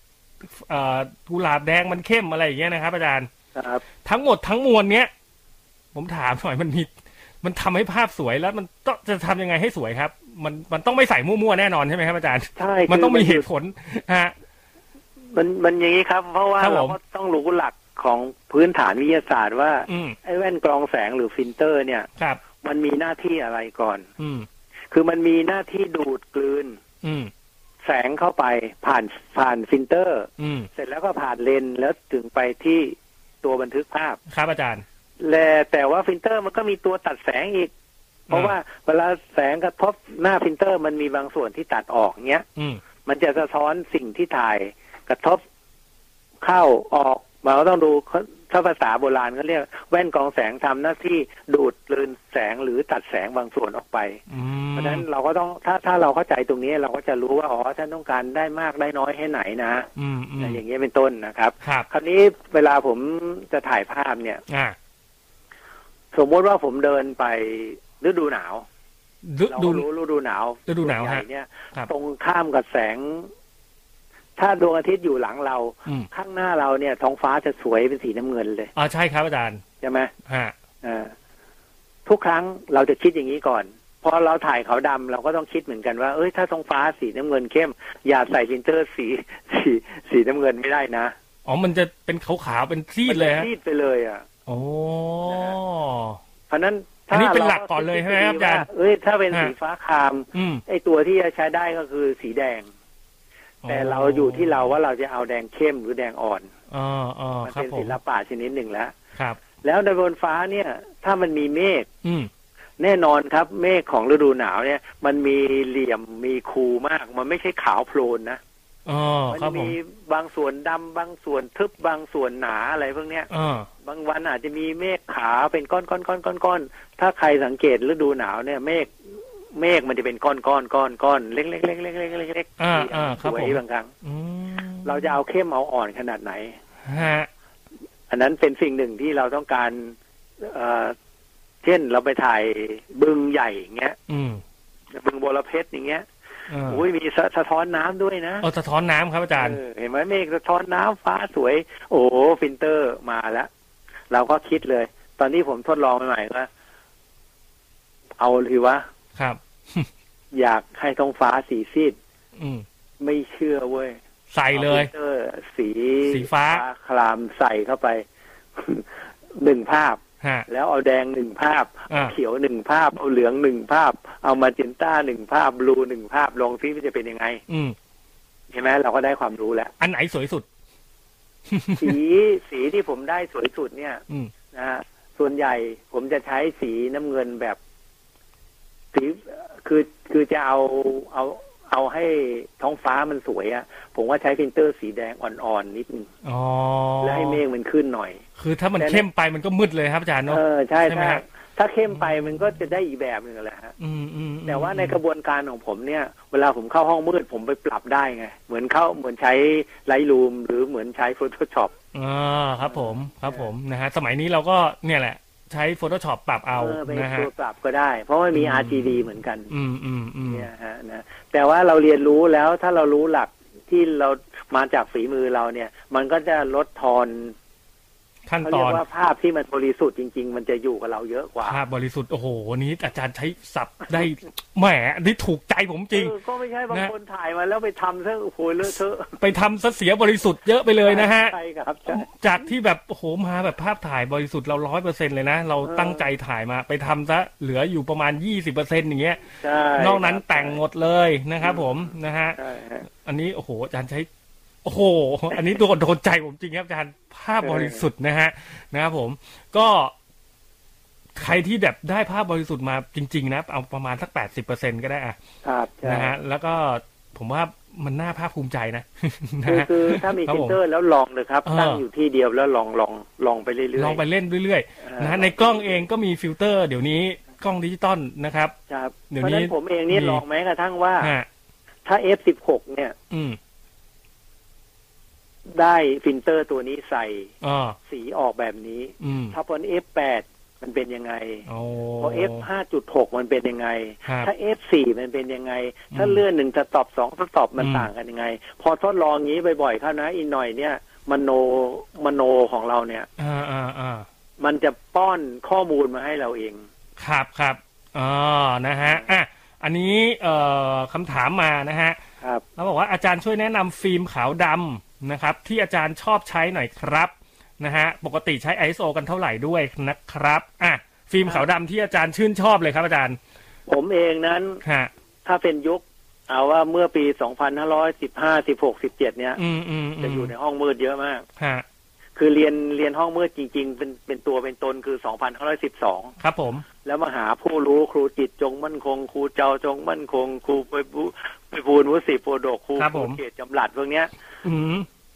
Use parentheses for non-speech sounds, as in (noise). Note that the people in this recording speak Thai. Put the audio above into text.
เอ่อกุหลาบแดงมันเข้มอะไรอย่างเงี้ยนะครับอาจารย์ ครับ ทั้งหมดทั้งมวลเนี้ยผมถามหน่อย (laughs) มันมีมันทำให้ภาพสวยแล้วมันต้องจะทำยังไงให้สวยครับ มันมันต้องไม่ใส่มั่วๆแน่นอนใช่ไหมครับอาจารย์ ใช่ มันต้องมี คื เหตุผลฮะ มันมันอย่างนี้ครับ เพราะว่า ครับผ เรา ม ก็ต้องรู้หลักของพื้นฐานวิทยาศาสตร์ว่า อืม ไอ้แว่นกรองแสงหรือฟิลเตอร์เนี่ย ครับ มันมีหน้าที่อะไรก่อน อืม คือมันมีหน้าที่ดูดกลืน อืม แส แสงเข้าไปผ่านผ่านฟิลเตอร์ อืม เสร็จแล้วก็ผ่านเลนส์แล้วถึงไปที่ตัวบันทึกภาพ ครับอาจารย์ และแต่ว่าฟิลเตอร์มันก็มีตัวตัดแสงอีก เพราะว่าเวลาแสงกระทบหน้าฟิลเตอร์มันมีบางส่วนที่ตัดออกเนี้ย อืม มันจะสะท้อนสิ่งที่ถ่าย กระทบเข้าออกมันก็ต้องดูเขาถ้าภาษาโบราณเขาเรียก แว่นกรองแสงทำหน้าที่ดูดกลืนแสงหรือตัดแสงบางส่วนออกไป อืม เพราะฉะนั้นเราก็ต้องถ้าถ้าเราเข้าใจตรงนี้ เราก็จะรู้ว่าอ๋อฉันต้องการได้มากได้น้อยให้ไหนนะ อืมอืม อย่างเงี้ยเป็นต้นนะครับ ครับ คราวนี้เวลาผมจะถ่ายภาพเนี่ย อ่า สมมติว่าผมเดินไปฤดูหนาว ดู เรา ดู ก็รู้ฤดูหนาว ฤดูหนาว ส่ใญ่ ฮะ เนี่ย ครับ ตรงข้ามกับแสง ถ้าดวงอาทิตย์อยู่หลังเรา อืม ข้างหน้าเราเนี่ย ท้องฟ้าจะสวยเป็นสีน้ำเงินเลย อ๋อใช่ครับอาจารย์ ใช่ไหม ฮะ เอ่าทุกครั้งเราจะคิดอย่างนี้ก่อนพอเราถ่ายขาวดำเราก็ต้องคิดเหมือนกันว่าเอ้ยถ้าท้องฟ้าสีน้ำเงินเข้ม อย่าใส่ฟิลเตอร์ (laughs) สีสีสีน้ำเงินไม่ได้นะ อ๋อมันจะเป็นขาวๆเป็นซีดเลย มัน ฮะ จะซีดไปเลยอ่ะ โอ้ เพราะฉะนั้น อั ถ้าน นี้เป็น รา หลักก่อนเลยใช่ไหมครับอาจารย์ ว่เอ้ยถ้าเป็นสี ฮะ ฟ้าคราม อืม ไอตัวที่จะใช้ได้ก็คือสีแดง แต่เราอยู่ที่เราว่าเราจะเอาแดงเข้มหรือแดงอ่อน อ๋ออ๋อ มัน ครับ เป็น ผ ศิ ม ลปะชนิดหนึ่งแล้ว ครับ แล้วในบนฟ้าเนี่ย ถ้ามันมีเมฆ อืม แน่นอนครับ เมฆของฤดูหนาวเนี่ย มันมีเหลี่ยมมีคูมาก มันไม่ใช่ขาวโพลนนะ อ๋อ มั ครับผม มีบางส่วนดำบางส่วนทึบบางส่วนหนาอะไรพวกเนี้ย อ๋อบ างวันอาจจะมีเมฆขาวเป็นก้อนก้อนก้อนก้อนก้อนถ้าใครสังเกตฤดูหนาวเนี่ยเมฆเมฆมันจะเป็นก้อนก้อนก้อนก้อนเล็กเล็กเล็กเล็กเล็กเล็กเล็ก อ่าอ่าค ส รับ วย ผม บางครั้ง อืม เราจะเอาเข้มเอาอ่อนขนาดไหน ฮะ อันนั้นเป็นสิ่งหนึ่งที่เราต้องการเอ่อเช่นเราไปถ่ายบึงใหญ่อย่างเงี้ย อืม บึงบัวระเพชรอย่างเงี้ย อ่า อุ้ยมีสะสะท้อนน้ำด้วยนะ เออสะท้อนน้ำครับอาจารย์ เออเห็นไหมเมฆสะท้อนน้ำฟ้าสวย โอ้โหฟิลเตอร์มาแล้ว เราก็คิดเลย ตอนที่ผมทดลองใหม่ๆว่าเอาทีวะ ครับ อยากให้ท้องฟ้าสีซีด อืม ไม่เชื่อเว้ย ใส่เลย อาฟิลเตอร์สี สีฟ้า คลามใส่เข้าไป (laughs) หนึ่งภาพ ฮะ แล้วเอาแดงหนึ่งภาพ อ่า เอาเขียวหนึ่งภาพ เอาเหลืองหนึ่งภาพ เอามาจินต้าหนึ่งภาพบลูหนึ่งภาพลองซิว่าจะเป็นยังไง อืม เห็นไหมเราก็ได้ความรู้แล้ว อันไหนสวยสุด สี (laughs) สีที่ผมได้สวยสุดเนี่ย อืม นะฮะส่วนใหญ่ผมจะใช้สีน้ำเงินแบบสีคือคือจะเอาเอาเอาให้ท้องฟ้ามันสวยอะผมว่าใช้ฟิลเตอร์สีแดงอ่อนๆนิดนึง อ๋อ แล้วให้เมฆมันขึ้นหน่อย คือถ้ามันเข้มไปมันก็มืดเลยครับอาจารย์เนาะ เออใช่ ใช่ไหม ถ้า ฮะ ถ้าเข้มไปมันก็จะได้อีกแบบหนึ่งแหละฮะ อืมอืมอืม แต่ว่าในกระบวนการของผมเนี่ย เวลาผมเข้าห้องมืดผมไปปรับได้ไง เหมือนเข้าเหมือนใช้ไลท์รูมหรือเหมือนใช้ Photoshop อ่าครับผมครับผมนะฮะสมัยนี้เราก็เนี่ยแหละ ใช้ Photoshop ปรับเอา เป็น นะฮะ ตัวปรับก็ได้ เพราะว่ามี อืม RGB เหมือนกัน อืมอืมอืม เนี่ยฮะนะแต่ว่าเราเรียนรู้แล้วถ้าเรารู้หลักที่เรามาจากฝีมือเราเนี่ย มันก็จะลดทอน ขั้น เขา ต เรีย อน กว่าภาพที่มันบริสุทธิ์จริง ๆ มันจะอยู่กับเราเยอะกว่า ภาพบริสุทธิ์โอ้โหวันนี้อาจารย์ใช้ศัพท์ได้ แหมนี่ถูกใจผมจริง เออก็ไม่ใช่บาง นะ คนถ่ายมาแล้วไปทำซะโอ้โหเลอะเทอะ ไปทำซะเสียบริสุทธิ์เยอะไปเลยนะฮะ ใช่ครับใช่ จากที่แบบโอ้โหมาแบบภาพถ่ายบริสุทธิ์เราร้อยเปอร์เซ็นเลยนะ เรา เออ ตั้งใจถ่ายมาไปทำซะเหลืออยู่ประมาณยี่สิบเปอร์เซ็นอย่างเงี้ย ใช่ นอกนั้น ครับ แต่งหมดเลยนะครับผมนะฮะ ใช่ฮะ อันนี้โอ้โหอาจารย์ใช้ โอ้โห อันนี้โดนโดนใจผมจริงครับอาจารย์ภาพบริสุทธิ์นะฮะนะครับผม ก็ ใครที่แบบได้ภาพบริสุทธิ์มาจริง ๆ นะ เอาประมาณสักแปดสิบเปอร์เซ็นก็ได้อะ ครับใช่ นะฮะ แล้วก็ผมว่ามันน่าภาคภูมิใจนะ (laughs) นะ คือ ฮะ คือถ้ามี ครับ ฟิล ผม เตอร์แล้วลองเลยครับ เออ ตั้งอยู่ที่เดียวแล้วลองลองลองไปเรื่อยๆ ลองไปเล่นเรื่อยๆนะฮะในกล้องเองก็มีฟิลเตอร์ เดี๋ยวนี้กล้องดิจิตอลนะครับ ครับ เดี๋ยว เพราะฉะ นี้ นั้นผมเองเนี่ย มี ลองแม้กระทั่งว่า ฮะ ถ้า F16 เนี่ย อืม ได้ฟิลเตอร์ตัวนี้ใส่ อ๋อ สีออกแบบนี้ อืม ถ้าบน F8 มันเป็นยังไง โอ้ พอ F5.6 มันเป็นยังไง ครับ ถ้า F4 มันเป็นยังไง ถ้า อืม เลื่อนหนึ่งสต็อปสองสต็อปมัน อืม ต่างกันยังไง พอทดลองอย่างนี้บ่อยๆเข้านะอีกหน่อยเนี่ยมโนมโนของเราเนี่ย อ่าอ่าอ่า มันจะป้อนข้อมูลมาให้เราเอง ครับครับอ๋อนะฮะอ่ะอันนี้เอ่อคำถามมานะฮะ ครับ เราบอกว่าอาจารย์ช่วยแนะนำฟิล์มขาวดำนะครับ ที่อาจารย์ชอบใช้หน่อยครับนะฮะปกติใช้ ISO กันเท่าไหร่ด้วยนะครับอ่ะฟิล์มขาวดำที่อาจารย์ชื่นชอบเลยครับอาจารย์ ผมเองนั้น ฮะ ถ้าเป็นยุค เอาว่าเมื่อปี 2515 16 17 เนี่ย อืมอืมอืม จะอยู่ในห้องมืดเยอะมาก ฮะ คือเรียนเรียนห้องมืดจริง ๆ เป็นเป็นตัวเป็นตนคือ 2512 ครับผม แล้วมาหาผู้รู้ครูจิตจงมั่นคง ครูเจ้าจงมั่นคง ครูไปบูไปบูนวุฒิโพดกครูครูเกียรติจำหลัดพวกเนี้ย อืม